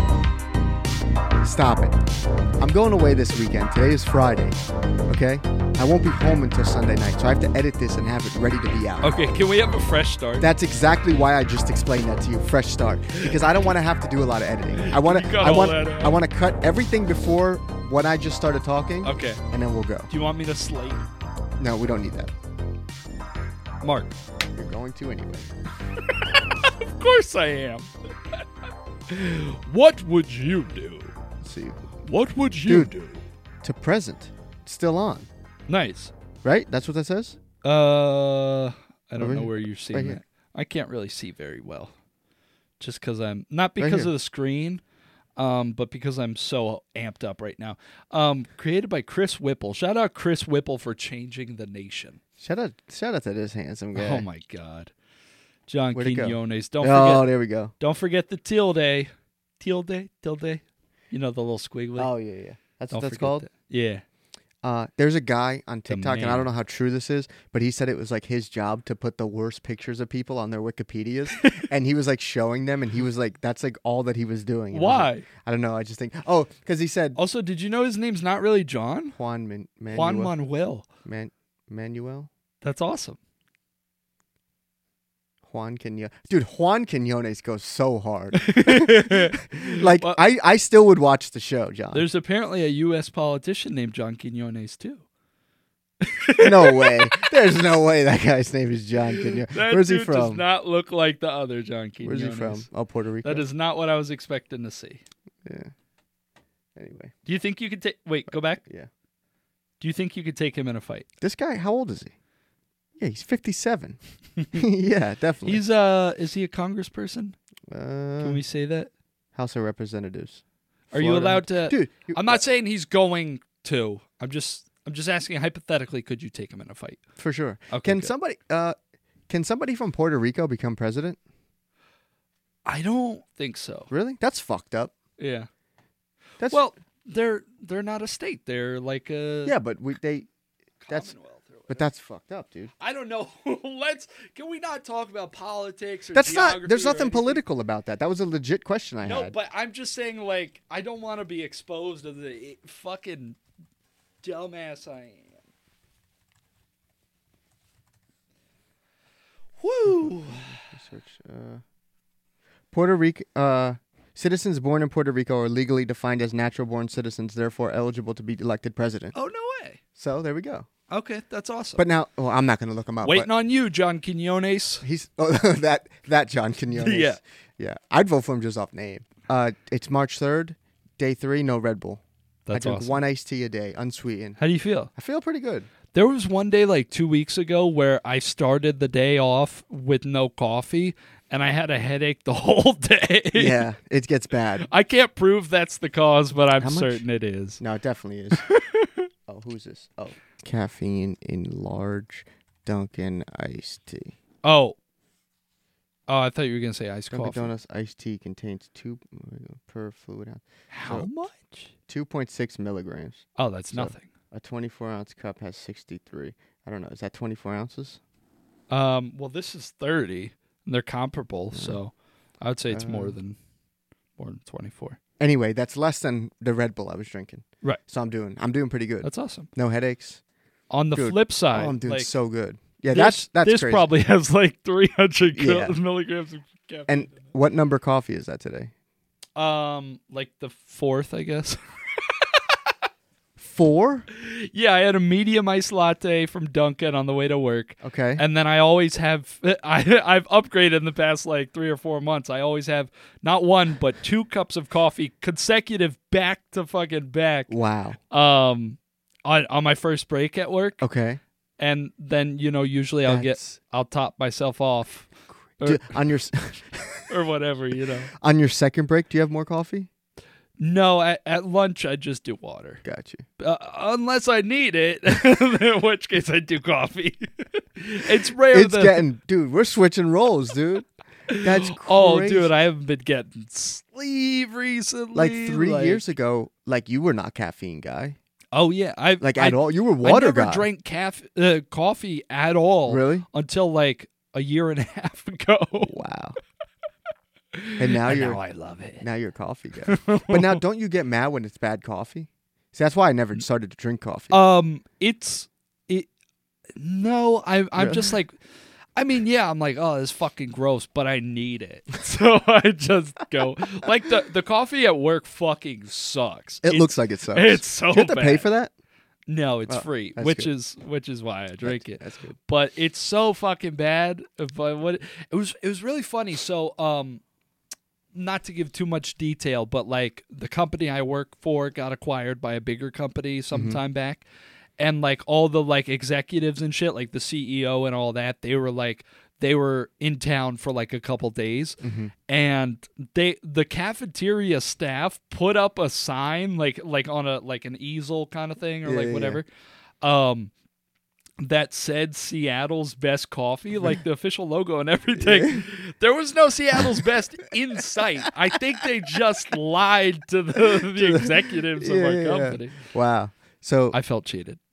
Stop it. I'm going away this weekend. Today is Friday. Okay? I won't be home until Sunday night, so I have to edit this and have it ready to be out. Okay, can we have a fresh start? That's exactly why I just explained that to you. Fresh start, because I don't want to have to do a lot of editing. I want You to. got I all want. that out. I want to cut everything before when I just started talking. Okay. And then we'll go. Do you want me to slate? No, we don't need that. Mark. You're going to anyway. Of course I am. what would you do? Let's see, What would you Dude. do? to present, still on, Nice. right? That's what that says. Uh, I don't Over know here. where you're seeing Right here. that. I can't really see very well, just because I'm not Right because here. of the screen, um, but because I'm so amped up right now. Um, created by Chris Whipple. Shout out Chris Whipple for changing the nation. Shout out! Shout out to this handsome guy. Oh my God, John Where'd it go? Quinones. Oh, Don't forget. there we go. Don't forget the tilde. Tilde? Tilde? You know, the little squiggly. Oh yeah, yeah. That's Don't what that's forget called. that. Yeah. Uh, there's a guy on TikTok, and I man. don't know how true this is, but he said it was like his job to put the worst pictures of people on their Wikipedias, and he was like showing them, and he was like, "That's like all that he was doing." And I was like, Why? I don't know. I just think, oh, because he said Also, did you know his name's not really John? Juan Man- Manuel. Juan Manuel. Man- Manuel. That's awesome. Juan Quinones. Dude, Juan Quinones goes so hard. Like like, I, I still would watch the show, John. there's apparently a U.S. politician named John Quinones, too. no way. There's no way that guy's name is John Quinones. That Where's he dude does from? not look like the other John Where's Quinones. he from? Oh, Puerto Rico. That is not what I was expecting to see. Yeah. Anyway, Do you think you could take. Wait, go back. yeah. Do you think you could take him in a fight? This guy, how old is he? Yeah, he's 57. yeah, definitely. He's, uh, is he a congressperson? uh, Can we say that? House of Representatives. Are you Florida- allowed to? Dude, you- I'm not saying he's going to. I'm just, I'm just asking hypothetically. Could you take him in a fight? for sure. Okay, can good. somebody uh can somebody from Puerto Rico become president? I don't think so. Really? That's fucked up. Yeah. That's well, they're they're not a state. They're like a Yeah, but we they that's- commonwealth. or- but that's fucked up, dude. I don't know. Let's can we not talk about politics? Or That's not geography there's or nothing anything? political about that. That was a legit question I No, had. but I'm just saying. Like, I don't want to be exposed to the fucking dumbass I am. Woo. Research, uh, Puerto Rico uh Citizens born in Puerto Rico are legally defined as natural born citizens, therefore eligible to be elected president. Oh no way. So there we go. Okay, that's awesome. But now, well, I'm not going to look him up. Waiting but on you, John Quinones. he's oh, that that John Quinones. Yeah. yeah. I'd vote for him just off name. Uh, it's March third, day three. No Red Bull. I drink one iced tea a day, unsweetened. How do you feel? I feel pretty good. There was one day like two weeks ago where I started the day off with no coffee and I had a headache the whole day. Yeah, it gets bad. I can't prove that's the cause, but I'm How much? certain it is. No, it definitely is. oh, who's this? Oh, caffeine in large Dunkin' iced tea. Oh. Oh, I thought you were going to say iced Dunkin' coffee. Donuts iced tea contains two per fluid ounce, How much? two point six milligrams. Oh, that's So- nothing. A twenty-four ounce cup has sixty-three. I don't know. Is that twenty-four ounces? Um, well, this is 30 and they're comparable, so I would say it's Uh, more than more than 24. Anyway, that's less than the Red Bull I was drinking. Right. So I'm doing I'm doing pretty good. That's awesome. no headaches. On the Dude, flip side, oh, I'm doing like, so good. Yeah, this, that's that's this crazy. probably has like 300 cro- Yeah. milligrams of caffeine. And what number coffee is that today? um, like the fourth, I guess. Four. yeah, I had a medium iced latte from Dunkin' on the way to work, Okay. and then I always have. I I've upgraded in the past like three or four months. I always have not one but two cups of coffee consecutive, back to fucking back. wow. Um. On, on my first break at work, Okay. and then you know usually I'll That's- get I'll top myself off or, Do- on your s- or whatever you know. on your second break, do you have more coffee? No, at, at lunch I just do water, Got you. uh, unless I need it, in which case I do coffee. it's rare. It's that, getting, dude. We're switching roles, dude. That's crazy. oh, dude, I haven't been getting sleep recently. like three years ago, like you were not caffeine guy. Oh yeah, I Like I, at all? You were water I never guy. drank caf- uh, coffee at all. Really? Until like a year and a half ago. Wow. And now And you're now I love it. now you're a coffee guy. but now don't you get mad when it's bad coffee? See, that's why I never started to drink coffee. Um, it's it. No, I I'm Really? just like, I mean, yeah, I'm like, oh, this is fucking gross, but I need it, so I just go like the the coffee at work fucking sucks. it It's- looks like it sucks. it's so you have to pay bad. for that. no, it's Oh, free, that's which good. is which is why I drink it. That's good. but it's so fucking bad. But what it was, it was really funny. So, um, not to give too much detail, but like the company I work for got acquired by a bigger Mm-hmm. company some time back, and like all the like executives and shit, like the CEO and all that, they were like they were in town for like a couple days Mm-hmm. and they the cafeteria staff put up a sign like like on a like an easel kind of thing or Yeah, like yeah, whatever um that said Seattle's best coffee, like the official logo and everything. There was no Seattle's best in sight. I think they just lied to the, the executives of Yeah, our yeah, yeah. company. Wow. So I felt cheated.